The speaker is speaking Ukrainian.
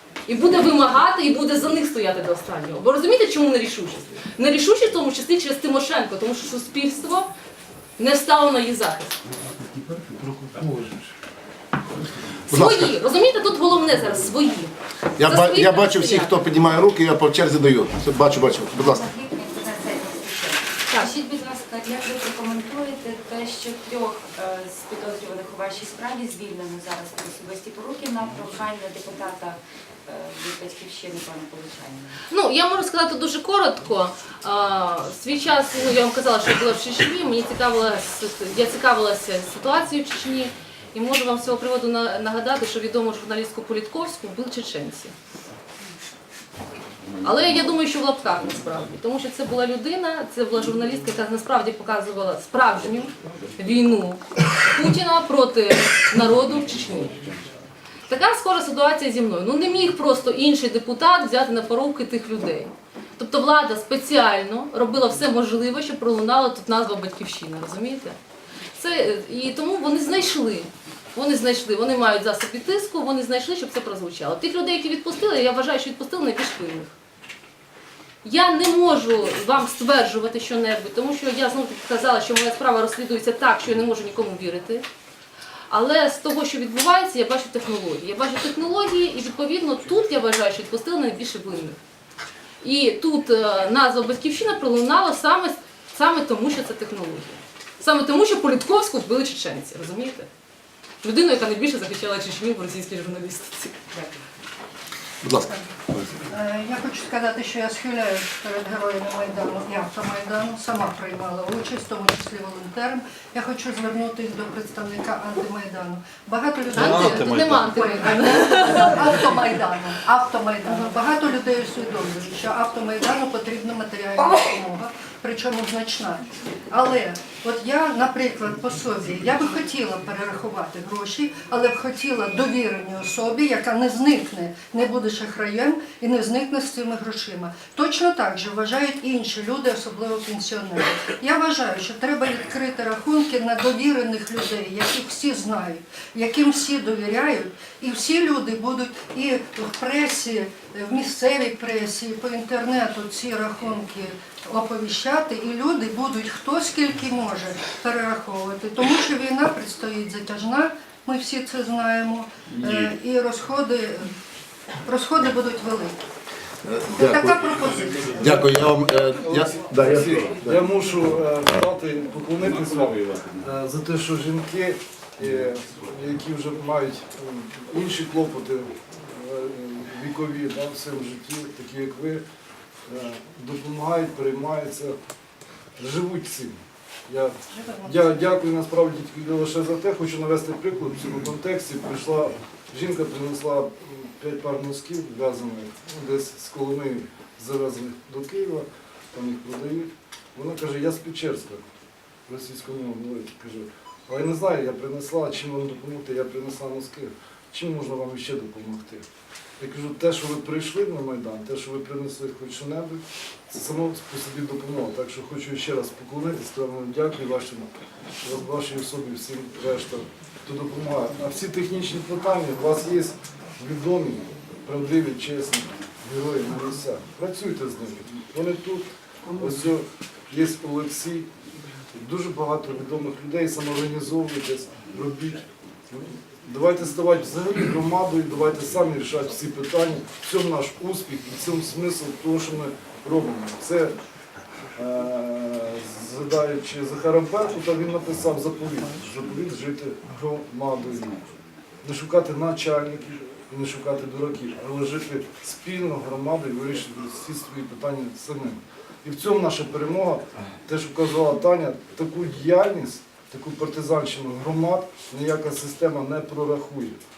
І буде вимагати, і буде за них стояти до останнього. Бо розумієте, чому нерішучість? Нерішучість в тому числі через Тимошенко, тому що суспільство не стало на її захист. Свої, розумієте, тут головне зараз свої. Я, ба- я бачу всіх, хто піднімає руки, я по черзі даю. Все, Бачу, бачу. Будь ласка. Скажіть, будь ласка, як ви прокоментуєте те, що трьох е, з підозрюваних у вашій справі звільнено зараз про особисті поруки на прохання депутата е, від батьківщини пана Поличанина? Ну, я можу сказати дуже коротко. А, свій час, ну я вам казала, що я була в Чечні, мені цікавилася, я цікавилася ситуацією в Чечні. І можу вам з цього приводу нагадати, що відому журналістку Політковську вбили чеченці. Але я думаю, що в лапках насправді, тому що це була людина, це була журналістка, яка насправді показувала справжню війну Путіна проти народу в Чечні. Така схожа ситуація зі мною. Ну не міг просто інший депутат взяти на поруки тих людей. Тобто влада спеціально робила все можливе, щоб пролунала тут назва Батьківщина, розумієте? Це, і тому вони знайшли. Вони знайшли, вони мають засоби тиску, вони знайшли, щоб це прозвучало. Тих людей, які відпустили, я вважаю, що відпустили найбільш винних. Я не можу вам стверджувати що-небудь, тому що я знову таки казала, що моя справа розслідується так, що я не можу нікому вірити. Але з того, що відбувається, я бачу технології. Я бачу технології, і відповідно тут я вважаю, що відпустили найбільше винних. І тут е, назва Батьківщина пролунала саме, саме тому, що це технологія. Саме тому, що Політковську вбили чеченці, розумієте? Людину, яка найбільше захищала Чечню в російській журналістиці. Будь ласка. Е, Я хочу сказати, що я схиляюсь перед героями Майдану і автомайдану, сама приймала участь, в тому числі волонтером. Я хочу звернутися до представника антимайдану. Багато людей Анти, нема антимайдану. автомайдану. Автомайдану. Багато людей усвідомлюють, що автомайдану потрібна матеріальна допомога, причому значна. Але от я, наприклад, по собі, я би хотіла перерахувати гроші, але б хотіла довіреній особі, яка не зникне, не буде шахраєм і не зникне з цими грошима. Точно так же вважають інші люди, особливо пенсіонери. Я вважаю, що треба відкрити рахунки на довірених людей, яких всі знають, яким всі довіряють, і всі люди будуть і в пресі, в місцевій пресі, і по інтернету ці рахунки оповіщати, і люди будуть хто скільки може перераховувати, тому що війна предстоїть затяжна, ми всі це знаємо, е, і розходи, розходи будуть великі. Це така пропозиція. Дякую. Я вам. е, Я, да, я, да. Я мушу е, поклонитися вам е, за те, що жінки, е, які вже мають інші клопоти е, вікові да, в своєму житті, такі як ви, е, допомагають, переймаються, живуть цим. Я, я дякую насправді тільки лише за те, хочу навести приклад в цьому контексті. Прийшла Жінка принесла п'ять пар носків в'язаних, десь з колони завезених до Києва, там їх продають. Вона каже, я з Печерська, російською мовою. Каже, а я не знаю, я принесла, чим вам допомогти, я принесла носки. Чим можна вам ще допомогти? Я кажу, те, що ви прийшли на Майдан, те, що ви принесли хоч що-небудь, це само по собі допомога. Так що хочу ще раз поклонитися, вам дякую вашим, вашій особі, всім решта, хто допомагає. А всі технічні питання у вас є відомі, правдиві, чесні герої на місцях. Працюйте з ними. Вони тут. Ось є Олексій. Дуже багато відомих людей, самоорганізовуйтесь, робіть. Давайте ставати взагалі громадою, давайте самі рішати всі питання. В цьому наш успіх і в цьому смисл того, що ми робимо. Це е, згадаючи Захара Беркута, він написав заповіт. Заповіт жити громадою. Не шукати начальників, не шукати дураків, але жити спільно громадою, вирішити всі свої питання самим. І в цьому наша перемога, те, що казала Таня, таку діяльність, таку партизанщину громад ніяка система не прорахує.